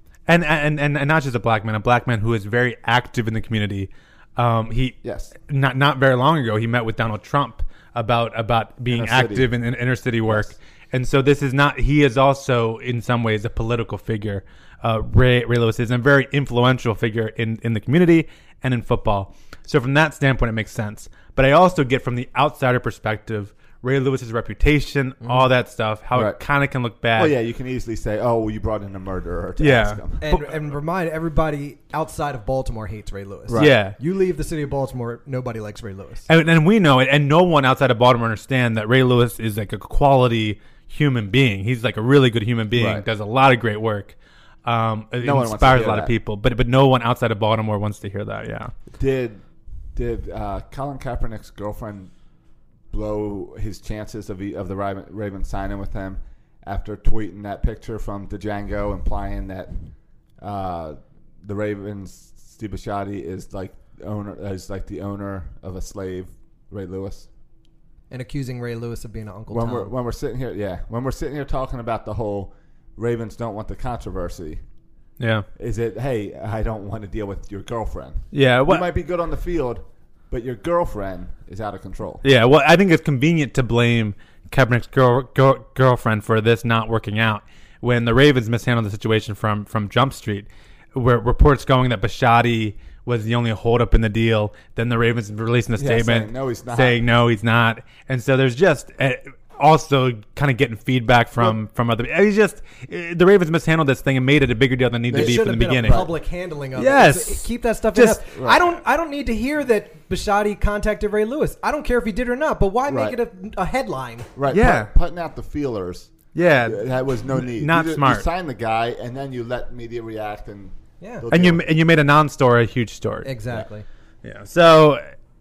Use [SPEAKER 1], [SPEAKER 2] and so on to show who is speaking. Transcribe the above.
[SPEAKER 1] and and and, and not just a black man, a black man who is very active in the community. Um, he
[SPEAKER 2] Yes.
[SPEAKER 1] not not very long ago he met with Donald Trump about about being
[SPEAKER 2] Inner city.
[SPEAKER 1] active in, in inner city work, and so this is not he is also in some ways a political figure. Uh, Ray, Ray Lewis is a very influential figure in in the community and in football. So from that standpoint, it makes sense. But I also get from the outsider perspective. Ray Lewis's reputation, all that stuff, how
[SPEAKER 2] Mm-hmm. Right.
[SPEAKER 1] it kind of can look bad.
[SPEAKER 2] Oh yeah, you can easily say, "Oh, well, you brought in a murderer." To
[SPEAKER 1] Yeah.
[SPEAKER 2] ask him.
[SPEAKER 3] And, and remind everybody outside of Baltimore hates Ray Lewis.
[SPEAKER 1] Right. Yeah.
[SPEAKER 3] You leave the city of Baltimore, nobody likes Ray Lewis.
[SPEAKER 1] and, and we know it, and no one outside of Baltimore understand that Ray Lewis is like a quality human being. He's like a really good human being,
[SPEAKER 2] Right.
[SPEAKER 1] does a lot of great work. Um, it
[SPEAKER 2] No one wants to
[SPEAKER 1] inspires a
[SPEAKER 2] hear
[SPEAKER 1] lot of
[SPEAKER 2] that.
[SPEAKER 1] people, but but no one outside of Baltimore wants to hear that. Yeah,
[SPEAKER 2] Did did uh, Colin Kaepernick's girlfriend blow his chances of the, of the Raven, Raven signing with him after tweeting that picture from Django implying that uh, the Ravens Steve Bisciotti is like owner is like the owner of a slave Ray Lewis.
[SPEAKER 3] And accusing Ray Lewis of being an Uncle
[SPEAKER 2] When
[SPEAKER 3] Tom.
[SPEAKER 2] we're when we're sitting here, yeah, when we're sitting here talking about the whole Ravens don't want the controversy.
[SPEAKER 1] yeah,
[SPEAKER 2] Is it hey, I don't want to deal with your girlfriend?
[SPEAKER 1] yeah.
[SPEAKER 2] You
[SPEAKER 1] What?
[SPEAKER 2] might be good on the field, but your girlfriend is out of control.
[SPEAKER 1] yeah. Well, I think it's convenient to blame Kaepernick's girl, girl, girlfriend for this not working out when the Ravens mishandled the situation from from Jump Street, where reports going that Bashotti was the only holdup in the deal. Then the Ravens releasing a
[SPEAKER 2] Yeah, saying,
[SPEAKER 1] statement
[SPEAKER 2] "No, he's not."
[SPEAKER 1] saying, no, he's not. And so there's just uh, also kind of getting feedback from from other. He's just uh, the Ravens mishandled this thing and made it a bigger deal than it needed
[SPEAKER 3] There
[SPEAKER 1] to be from
[SPEAKER 3] should
[SPEAKER 1] the
[SPEAKER 3] have been
[SPEAKER 1] beginning.
[SPEAKER 3] A public handling of it.
[SPEAKER 1] Yes.
[SPEAKER 3] It's- keep that stuff
[SPEAKER 1] Just-
[SPEAKER 3] in house. I don't. I don't need to hear that Bashotti contacted Ray Lewis. I don't care if he did or not. But why
[SPEAKER 2] Right.
[SPEAKER 3] make it a, a headline?
[SPEAKER 2] Right.
[SPEAKER 1] Yeah.
[SPEAKER 2] put- putting out the feelers. uh,
[SPEAKER 1] Yeah.
[SPEAKER 2] That was no need.
[SPEAKER 1] not
[SPEAKER 2] you, ju-
[SPEAKER 1] smart.
[SPEAKER 2] You sign the guy, and then you let media react, and
[SPEAKER 3] Yeah.
[SPEAKER 2] they'll
[SPEAKER 1] And you
[SPEAKER 2] deal
[SPEAKER 1] and you made a non-story a huge story.
[SPEAKER 3] Exactly.
[SPEAKER 1] Yeah. So